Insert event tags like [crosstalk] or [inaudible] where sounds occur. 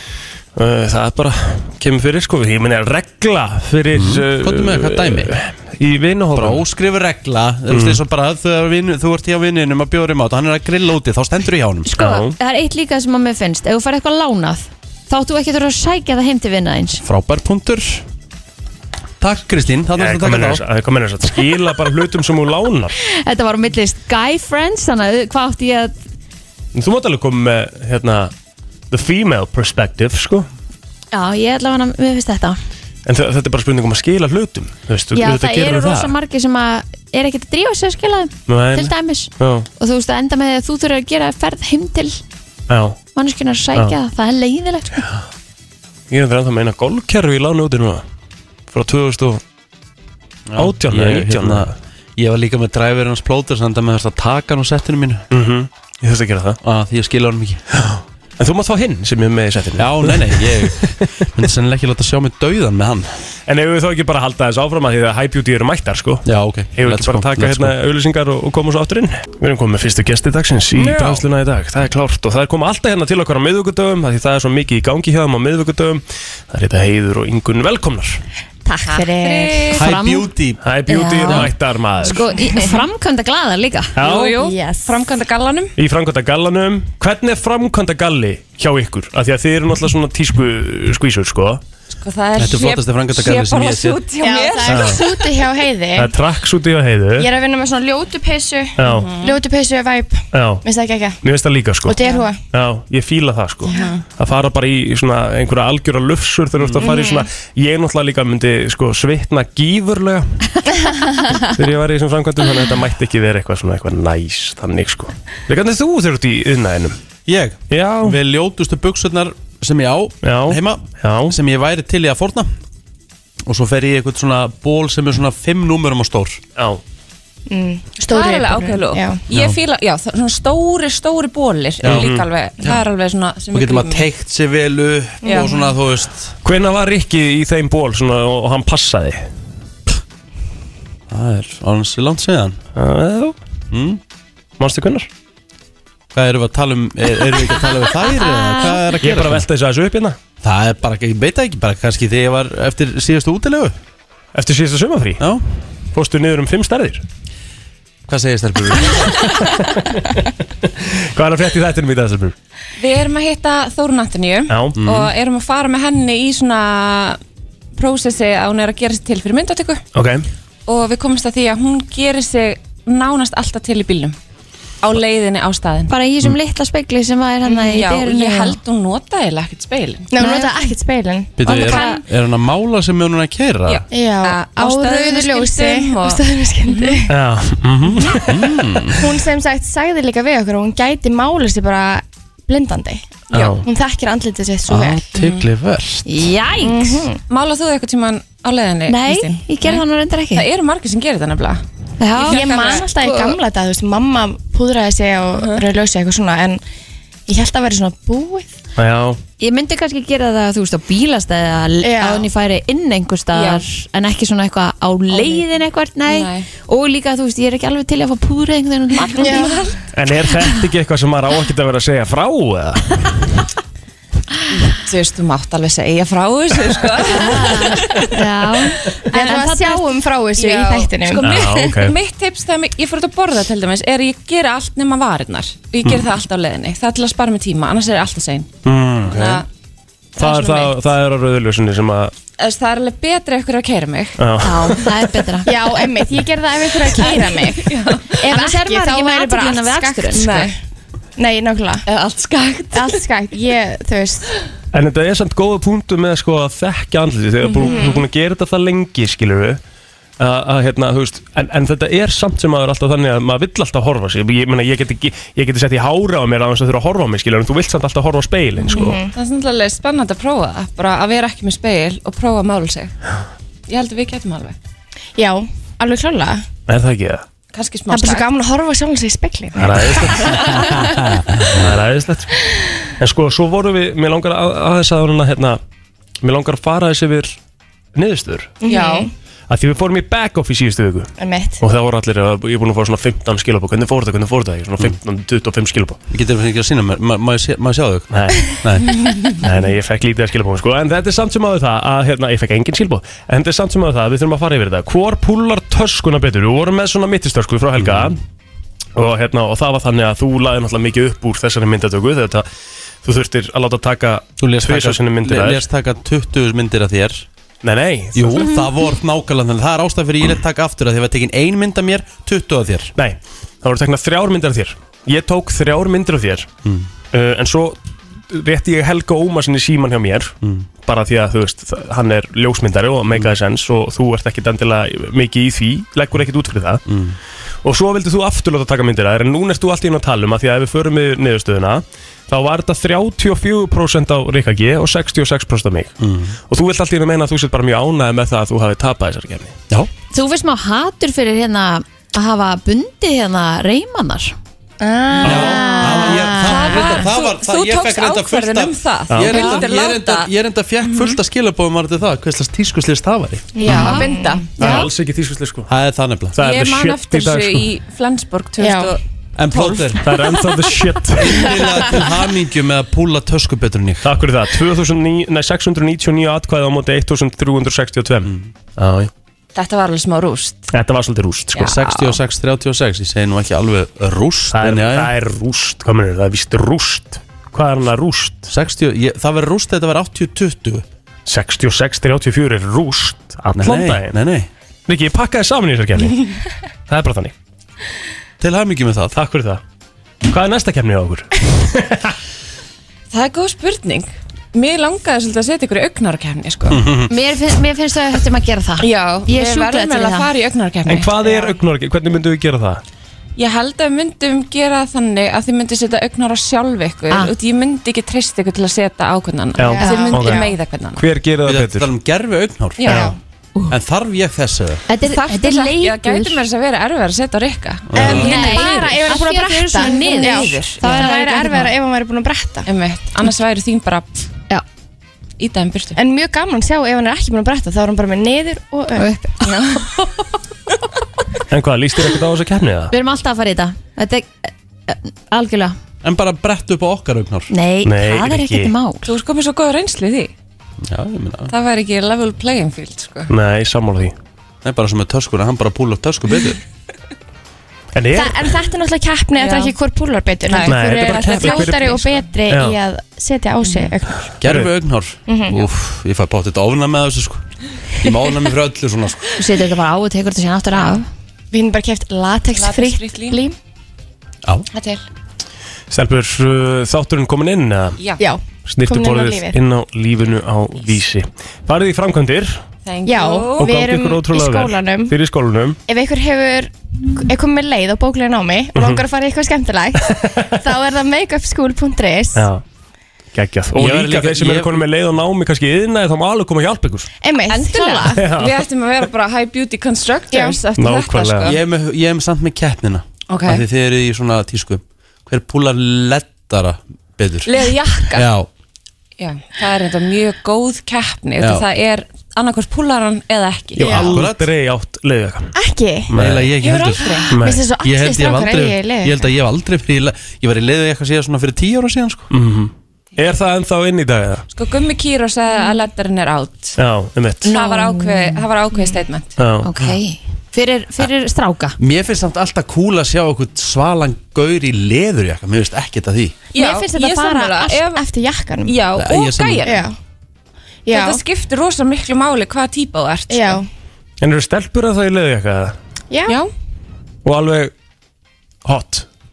Uh, það er bara, kemur fyrir, sko, ég meina regla fyrir... Mm. komdu með eitthvað dæmi. Í vinahóðum. bara óskrifur regla Þú veist eins og bara að þú, er vinu, þú ert hjá vinninum að bjóður í mát og hann er að grilla úti, þá stendur þú hjá honum Sko, Já. það er eitt líka sem að mér finnst. Ef þú fær eitthvað lánað, þá áttu ekki að þurfa að sækja það heim til vinna eins. Frábær punktur Takk Kristín, þannig að Ég Eh, taka kom inn þá að þess að skila bara hlutum sem hún lánar. Þetta var á milli Sky Friends, þannig að hvað átti ég að... En Þú mátt alveg koma með, hérna, the female perspective, sko. Já, ég ætla að hana, mér finnst þetta. En þe- þetta er bara spurning um að skila hlutum, þú veist, Já, auðvitað það gerir eru hún rosa margir sem að er ekkert að drífa sér skilaðum Nei. til dæmis Já, og þú veist að enda með því að þú þurfur að gera ferð heim til já. manneskunar að sækja það, það er leiðilegt sko. Ég er það að meina golfkerfi í lánu úti núna. Frá 2000 átján eða Ég, nítján. hérna, ég var líka með driverinn hans plótur þannig að með þess að taka hann á settinu mínu mm Ég þurfti að gera það að því ég skilja honum ekki En þú mátt þá hinn sem ég er með í setinu [laughs] Já, nei, nei, ég myndi sennilega ekki láta sjá mig dauðan með hann En ef við þá ekki bara að halda þessu áfram að því að High Beauty eru mættar sko Já, ok Hefur ekki bara að taka hérna auðlýsingar og, og koma svo aftur inn Við erum komið með fyrstu gesti dagsins í Já. brennsluna í dag Það er klárt og það er komið alltaf hérna til okkar á miðvíkudöfum Því það er svo mikið í gangi hjá þeim á miðvíkudöfum Það er þetta heiður og yngun velkomnar Takk fyrir Hi Beauty High Beauty Já. eru mættar maður Sko, framkvæmda glaða líka Já. Jú, jú, Yes. framkvæmda gallanum Í framkvæmda gallanum Hvernig er framkvæmda galli hjá ykkur? Af því að þið eru náttúrulega svona tísku skvísur sko sko, Það er Þetta er flottasti framkvæmda galli sem ég hef séð. sé bara sjút Já, hjá mér það er súti hjá heiði Það er tracks út í að heiðu Ég er að vinna með svona ljótu peysu Já, Ljótu peysu er væp, já minnst það ekki ekki Mér finnst það líka sko Og derhúa Já, ég fíla það sko Að fara bara í svona einhverja algjöra lufsur Þegar þú ert að fara í svona Ég náttúrulega líka myndi sko svitna gífurlega Þegar ég var í þessum framkvæmdum Þannig að þetta mætti ekki vera eitthvað svona eitthvað næs Þannig sko Líka hvernig þú þegar þú ert í yðnaðinum Ég Já, Við ljótustu buksurnar sem ég á Já. heima já, sem ég væri til í að forna og svo fer ég í eitthvað svona ból sem er svona fimm númurum á stór já Mm. Það Stóri er alveg ákveðlu Já Ég fíla, já, það, svona stóri, stóri bólir Já. er líka alveg, það er alveg svona sem og ég getur maður glími. teikt sér vel upp Já. og svona þú veist Hvenær var Rikki í þeim ból svona, og, og hann passaði? það er ansi langt síðan Já Mm. Manstu hvernar? hvað erum við að tala um, er, erum við ekki að tala um þær [laughs] eða hvað er að Ég er gera bara að velta þessu aðeins upp hérna það er bara, ég veit það ekki, bara kannski þegar ég var eftir síðastu útilegu Eftir síðasta sumafrí já, Fórstu niður um fimm stærðir hvað segir stelpur við [laughs] Hvað er að frétt í þættinum í þessu búr? Við erum að hitta Þórun Antoníu Já Mm-hmm. og erum að fara með henni í svona prósessi að hún er að gera sér til fyrir myndatöku Ok og við komumst að því að hún gerir sig nánast alltaf til í bílnum á leiðinni á staðin Bara í Mm. þessum litla spegli sem var hérna í Já, dyrunni ég held hún nota eiginlega ekkert speilin Nei, hún Nei. notaði ekkert speilin Býtu, Og er, hvað- er hann að mála sem mjónun að keira Já. Já, Á- á á rauðu stöðvunarskiltum ljósi og- Mhm. og stöðunarskyndi Já Mhm. Mm. Hún sem sagt sagði líka við okkur að Hún gæti mála sig bara blindandi Já Hún þekkir andlitið sitt svo vel aðtikli verst Jæks Mhm. Mála Mhm. þú eitthvað tíman á leiðinni, Nei, Mm-hmm. Kristín? ég gerði það nú reyndar ekki Það eru margir sem gerir það nefnilega Já, Ég man alltaf í Sko- Mhm. gamla dag, þú veist, mamma púðraði sig og rauð ljósi eitthvað svona En ég held að vera svona búið Já ég myndi kannski gera það, þú veist, á bílastæði Já. að hún ég færi inn einhver staðar en ekki svona eitthvað á leiðin eitthvað, nei. Nei. og líka, þú veist, ég er ekki alveg til í að fá púðrið einhvern veginn út um allt. [laughs] En er þetta ekki eitthvað sem maður á ekkert að vera að segja frá eða? Þú veist, þú mátt alveg segja frá þessu, sko. Já, Við ætlum að sjáum frá þessu í Já. þættinum Sko, mitt, Já, ok. mitt tips þegar mig- ég fyrir út að borða til dæmis er að ég gera allt nema varirnar. Ég gera það allt á leiðinni. Það er til að spara mig tíma, annars er ég alltaf sein. Hmm, Mm, Okay. Það, það, er, svona það, mitt. það er á rauðljósunni sem að Þess, það er alveg betra ykkur að keira mig. Já já, það er [laughs] betra Já, emmitt, ég gerði það ef einhver er að [laughs] kæra mig Ef Annars er ekki, maður þá ekki með væri bara athyglina allt við skakt aksturinn. sko. Nei. Nei, nákvæmlega Eða allt skagt. Allt skakt, ég, þú veist En þetta er samt góða punktu með sko að þekka andliti Þegar mm þú er búin að gera þetta það lengi skilur við að, að, hérna, þú veist, en, en þetta er samt sem maður alltaf þannig að maður vill alltaf horfa sig Ég, meina, ég, get, ekki, ég geti sett í hára á mér að þess að þurfa að horfa á mig skilur En þú vilt samt alltaf horfa á speilin sko Mhm. Það er náttúrulega spennandi að prófa það, bara að vera ekki með speil og prófa að mála sig. Ég held að við getum alveg. Já, alveg klálega Er það ekki það? Kanski smá Það er bara svo skagt. gaman að horfa sjálf sig í speklin Það er aðeinslegt Það er aðeinslegt En sko, svo vorum við, mér langar að- aðeins að hérna, hérna, mér langar að fara þessi yfir niðurstöður Já, að því við fórum í back-off í síðustu viku emmitt og það voru allir, að, ég er búin að fá svona 15 skilabó hvernig fór þetta, hvernig fór þetta, Ég svona 15, 25 skilabó Mm. getur það ekki að sína mér, Ma- má ég sé- má ég sjá þau Nei, nei, [laughs] nei, nei, ég fekk lítið að skilabó sko. en þetta er samt sem áður það að, hérna, ég fekk engin skilabó en þetta er samt sem áður það að við þurfum að fara yfir þetta hvor púlar töskuna betur, við vorum með svona mittistösku frá Helga Mm. og, hérna, og það var þannig að þú laði náttúrulega mikið upp úr þessari myndatöku þetta, þú þurftir að láta taka þú lést Tvisvar sinnum myndir af le- þér. lést taka 20 myndir af þér nei, nei, Jú, það voru nákvæmlega þannig Það er ástæð fyrir ég lett taka aftur að þið var tekin ein mynd af mér 20 af þér Nei, það voru tekna þrjár myndir af þér Ég tók þrjár myndir af þér uh, En svo rétti ég Helga Ómarsson í síman hjá mér Bara því að þú veist, þa- hann er ljósmyndari og make a sense Og þú ert ekkit endilega mikið í því Leggur ekkit út fyrir það Og svo vildi þú aftur láta taka myndir af þér En núna ert þú allt í enn að tala um að því að ef við förum við niðurstöðuna Þá var þetta 34% á Rikka G og 66% á mig Og þú vilt allt í enn að meina að þú sér bara mjög ánægð með það að þú hafi tapað þessar gerni Já, Þú veist má hatur fyrir hérna að hafa bundið hérna reymannar það var ég, það, var- reyndar- það var, þú- það, þú ég tókst fekk reyndar fullt ákvörðun af- um það. Ég Þú reyndar- vildir ég láta- Mm. reyndar- Ég reynda fekk fullt að skilabóðum að það, hvers slags tískuslis það væri Já. að binda Það er alls ekki tískusli sko Það er það nefnilega Það er Ég the man shit eftir í dag þessu sko í Flensborg Já. 2000 En plóter, Það er ennþá the [laughs] shit innilega til hamingju með að púla tösku betur en ég Takk fyrir það 2009 nei, 699 atkvæði á móti 1362 Mm. Já, já. Þetta var alveg smá rúst Þetta var svolítið rúst sko. 66, 36, ég segi nú ekki alveg rúst það, en er, já, já. það er rúst, hvað mennur, það er vist rúst Hvað er hann að rúst? 60, ég, það verður rúst þetta verður 80-20 66-34 er rúst Allan Nei, daginn nei, nei, Riki, ég pakkaði saman í þessar kefni [laughs] Það er bara þannig til hamingju með það Takk fyrir það Hvað er næsta kefni á okkur? Það er góð spurning Mér langaði svolítið að setja ykkur í augnarkefni sko. [laughs] Mér finnst, mér finnst að við höfum að gera það Já, Ég er við sjúklega verðum til í eiginlega að það. fara í augnarkefni En hvað er augnarki? Hvernig myndum við gera það? Ég held að við myndum gera það þannig að þið myndum setja augnar á sjálf ykkur Ah. ah. og ég myndi ekki treyst ykkur til að setja á hvern Já. annan Þið myndi Ok. meiða hvern annan Hver gerir Við það þetta betur? talum um gerfi augnhár Já. En þarf ég þessu? Þetta er, þetta er Það gæti mér leikur þess að vera erfið að setja á rikka Um, Nei. bara ef hann Af því að er búin að þau eru bretta svona niður. Já, Þá er það það væri ekki erfiðara ef hann væri búin að bretta Einmitt. annars væri þín bara pff, Já. í daginn burtu en mjög gaman að sjá ef hann er ekki búin að bretta þá er hann bara með niður og upp Upp. En hvað, líst þér ekkert á þessa kefni það? Við erum alltaf að fara í þetta Þetta er eh, eh, algjörlega En bara brett upp á okkar augnhár Nei, Nei, það er Rikki. ekkert mál Þú er komið svo góða reynslu í því Já, ég meina Það væri ekki level playing field sko. Nei, sammála því Nei, bara sem með töskuna, hann bara púla tösku betur En Þa, er, en þetta er náttúrulega keppni, þetta er Já. ekki hvort púlar betur Nei. heldur Nei, hver þetta er bara er keppni, hver er fljótari og betri, sko. betri Já. í að setja á Mm. sig augnar Gerfi augnhár Úff, ég fæ báttið ofna með þessu sko Ég má ofna mig fyrir öllu svona sko Þú setur þetta bara á og tekur þetta síðan aftur af við hefum bara keft Latexfrítt latexfritt lím. lím Já, Það til Stelpur, uh, þátturinn komin inn eða? Já, já, snirtuborðið inn á lífinu á vísi farið í framkvæmdir thank já you og við gangi erum ykkur í ótrúlega skólanum vel fyrir í skólanum ef einhver hefur er komið með leið og bóklega námi Mhm. og langar að fara í eitthvað skemmtilegt [laughs] þá er það makeupschool.is já geggjað og Ég var líka, líka- þeir sem ég- eru konum með leið og námi kannski yðnaði þá má alveg koma að hjálpa ykkur einmitt, Endilega, klálega. við ættum að vera bara high beauty constructors Já. eftir Nákvæmlega. þetta ég er, með, ég er með samt með keppnina Ok. Af Því þið eru í svona tísku Hver púlar lettara betur sko Leð jakka Já, Já, það er þetta mjög góð keppni Já. Það er annarkvort púlaran eða ekki ég hef Akkurat. aldrei átt leið eitthvað ekki eiginlega ég ekki Ég er heldur aldrei Mér finnst þess að Ég allir held ég hef strákar eigi aldrei í Ég leið held að ég hef aldrei fyrir í le- Ég var í leiðu eitthvað síðan svona fyrir tíu ára síðan sko Mhm. er það ennþá inn í dag eða? Sko Gummi Kýrós sagði að letterinn er out já, um mitt það, var ákveð, það var ákveð statement já, Ok Fyrir, fyrir stráka Mér finnst samt alltaf cool að sjá okkur svalan gaur í leður jakka Mér finnst ekkert að því mér finnst þetta ég bara sammála. allt Ef- eftir jakkanum Já, Nei, ég og sammála. gæjar já, já, Þetta skiptir rosa miklu máli hvaða típa þú ert sko. já. en eru stelpur að það í leið eitthvað eða? já. Já, og alveg hot